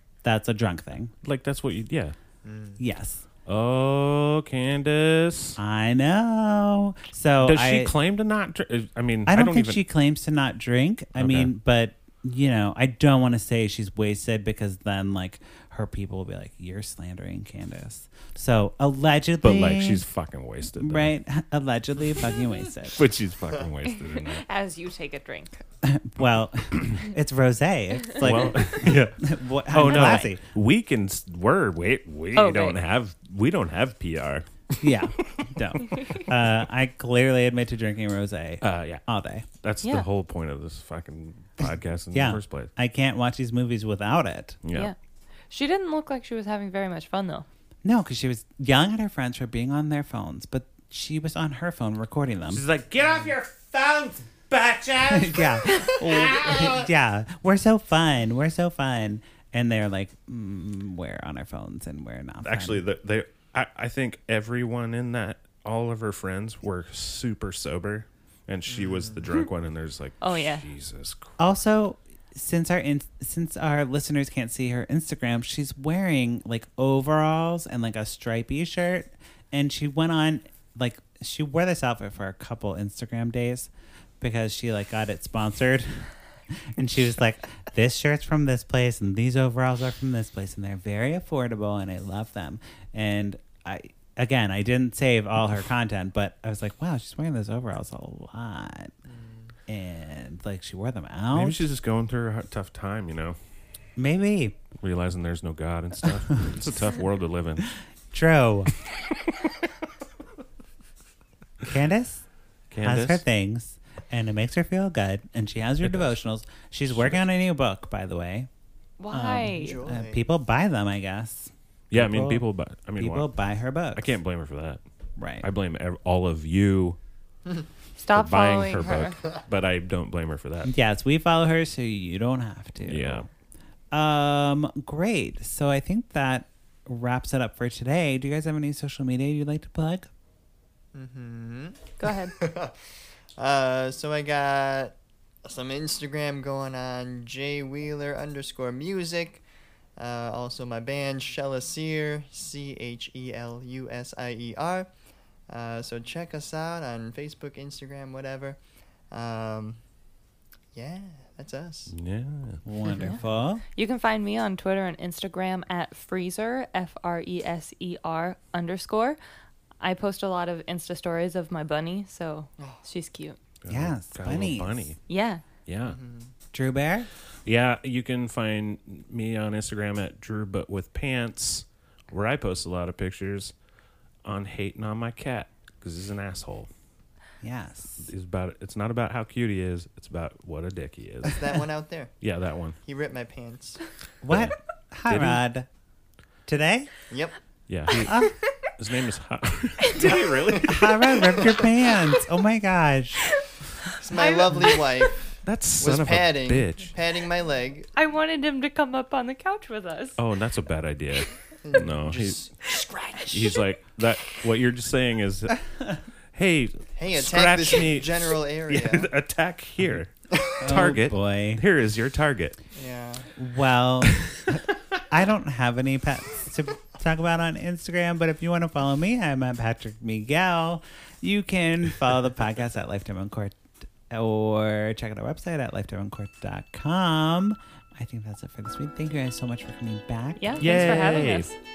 that's a drunk thing. Like that's what you. Yeah. Yes. Oh, Candace. I know. So Does Uh, I, she claim to not? Dr- I mean, I don't, think even, she claims to not drink. I Okay. mean, but you know, I don't want to say she's wasted because then like her people will be like, "You're slandering Candace." So But allegedly, like, she's fucking wasted. though. right, allegedly fucking wasted. But she's fucking wasted. in that. As you take a drink. well, it's rosé. It's like, Well, yeah. what, how Oh no, classy. we can. s- We're wait. We Oh, don't right. have. We don't have PR. Yeah, no. Uh, I clearly admit to drinking rosé Uh, yeah. all day. That's Yeah. the whole point of this fucking podcast in Yeah, the first place. I can't watch these movies without it. Yeah. She didn't look like she was having very much fun though. No, because she was yelling at her friends for being on their phones, but she was on her phone recording them. She's like, get off your phones, bitches. yeah. yeah. We're so fun. We're so fun. And they're like, mm, we're on our phones and we're not. fun." Actually, the, they. I, I think everyone in that, all of her friends were super sober, and she was the drunk one. And there's like, Oh, yeah. Jesus Christ. also, since our in- since our listeners can't see her Instagram, she's wearing like overalls and like a stripey shirt, and she went on like she wore this outfit for a couple Instagram days because she like got it sponsored. And she was like, "This shirt's from this place, and these overalls are from this place, and they're very affordable, and I love them." And I, again, I didn't save all her content, but I was like, "Wow, she's wearing those overalls a lot," and like she wore them out. Maybe she's just going through a hard- tough time, you know, Maybe. realizing there's no God and stuff. it's a tough world to live in. True. Candace has her Candace? things and it makes her feel good and she has her devotionals. She's working on a new book, by the way. Um, Why? Uh, Joy. people buy them, I guess. Yeah, I mean, People- people, but I mean, People why- buy her books. I can't blame her for that. Right. I blame ev- all of you for Stop buying following her, her. book, but I don't blame her for that. yes, we follow her so you don't have to. Yeah. Um, great. So I think that wraps it up for today. Do you guys have any social media you'd like to plug? Go ahead. Uh, so I got some Instagram going on, J Wheeler underscore music. Uh, also my band Chelusier, C H E L U S I E R. Uh, so check us out on Facebook, Instagram, whatever. Um, yeah, that's us. Yeah. Wonderful. You can find me on Twitter and Instagram at Freezer, F R E S E R underscore. I post a lot of Insta stories of my bunny, so she's cute. Got a- Yes, got a little bunnies. bunny. Yeah. Yeah. Mm-hmm. Drew Bear? Yeah, you can find me on Instagram at Drew But With Pants, where I post a lot of pictures on hating on my cat because he's an asshole. Yes. It's about it's not about how cute he is; it's about what a dick he is. That one out there. yeah, that one. He ripped my pants. What? Hi, Did he? Rod. Today? Yep. Yeah, he- his name is. Hot. Did he really? Hi, Rod ripped your pants. Oh my gosh. It's my lovely wife That's was son of patting a bitch. patting my leg. I wanted him to come up on the couch with us. Oh, that's a bad idea. No, he's he's like that. What you're just saying is, hey, Hey, scratch attack this me. general area. Yeah, attack here. Target. Oh boy. Here is your target. Yeah. Well, I don't have any pets to talk about on Instagram, but if you want to follow me, I'm at Patrick Miguel. You can follow the podcast at Lifetime on Court or check out our website at lifetimeoncourt.com. I think that's it for this week. Thank you guys so much for coming back. Yeah. Thanks for having Yay. us.